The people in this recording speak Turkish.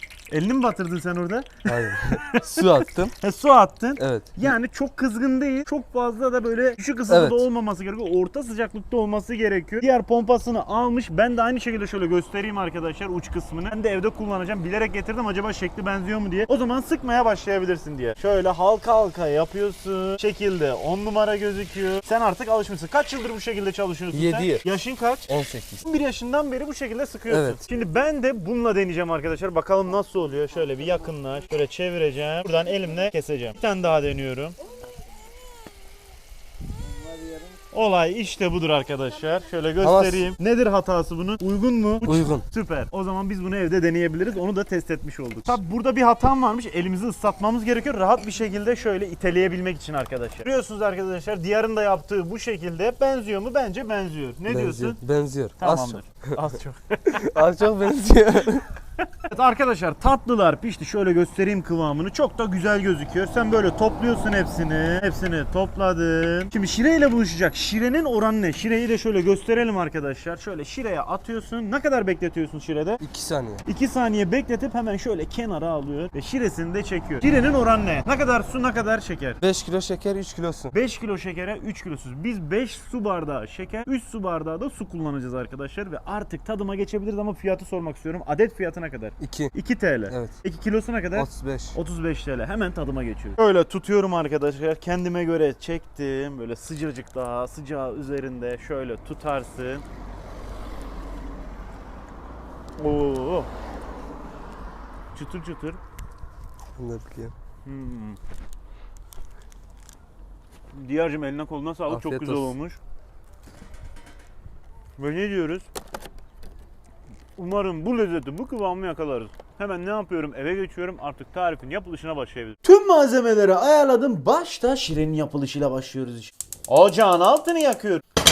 Elini mi batırdın sen orada? Hayır. su attım. He, su attın. Evet. Yani çok kızgın değil. Çok fazla da böyle düşük ısıda Evet. da olmaması gerekiyor. Orta sıcaklıkta olması gerekiyor. Diğer pompasını almış. Ben de aynı şekilde şöyle göstereyim arkadaşlar uç kısmını. Ben de evde kullanacağım. Bilerek getirdim acaba şekli benziyor mu diye. O zaman sıkmaya başlayabilirsin diye. Şöyle halka halka yapıyorsun. Şekilde 10 numara gözüküyor. Sen artık alışmışsın. Kaç yıldır bu şekilde çalışıyorsun sen? Yedi yıl. Yaşın kaç? 18. 11 yaşından beri bu şekilde sıkıyorsun. Evet. Şimdi ben de bununla deneyeceğim arkadaşlar. Bakalım nasıl oluyor. Şöyle bir yakınlaş. Şöyle çevireceğim. Buradan elimle keseceğim. Bir tane daha deniyorum. Olay işte budur arkadaşlar. Şöyle göstereyim. Nedir hatası bunun? Uygun mu? Uygun. Süper. O zaman biz bunu evde deneyebiliriz. Onu da test etmiş olduk. Tabi burada bir hatam varmış. Elimizi ıslatmamız gerekiyor. Rahat bir şekilde şöyle iteleyebilmek için arkadaşlar. Görüyorsunuz arkadaşlar. Diyarın da yaptığı bu şekilde benziyor mu? Bence benziyor. Ne benziyor. diyorsun? Benziyor. Az Tamamdır. Az çok. Az çok benziyor. Evet arkadaşlar tatlılar pişti. Şöyle göstereyim kıvamını. Çok da güzel gözüküyor. Sen böyle topluyorsun hepsini. Hepsini topladın. Şimdi şireyle buluşacak. Şirenin oranı ne? Şireyi de şöyle gösterelim arkadaşlar. Şöyle şireye atıyorsun. Ne kadar bekletiyorsun şirede? 2 saniye. 2 saniye bekletip hemen şöyle kenara alıyor ve şiresini de çekiyor. Şirenin oranı ne? Ne kadar su ne kadar şeker? 5 kilo şeker 3 kilo su. 5 kilo şekere 3 kilo su. Biz 5 su bardağı şeker, 3 su bardağı da su kullanacağız arkadaşlar ve artık tadıma geçebiliriz ama fiyatı sormak istiyorum. Adet fiyatı ne kadar? 2. 2 TL. Evet. 2 kilosuna kadar? 35. 35 TL. Hemen tadıma geçiyorum. Böyle tutuyorum arkadaşlar. Kendime göre çektim. Böyle sıcacık daha sıcağı üzerinde şöyle tutarsın. Oo. Çıtır çıtır. Da biliyorum. Hmm. Diyarcım eline koluna sağlık. Çok Afiyet güzel olsun. olmuş. Ve ne diyoruz? Umarım bu lezzeti, bu kıvamı yakalarız. Hemen ne yapıyorum? Eve geçiyorum. Artık tarifin yapılışına başlayabiliriz. Tüm malzemeleri ayarladım. Başta şirenin yapılışıyla başlıyoruz. Ocağın altını yakıyorum.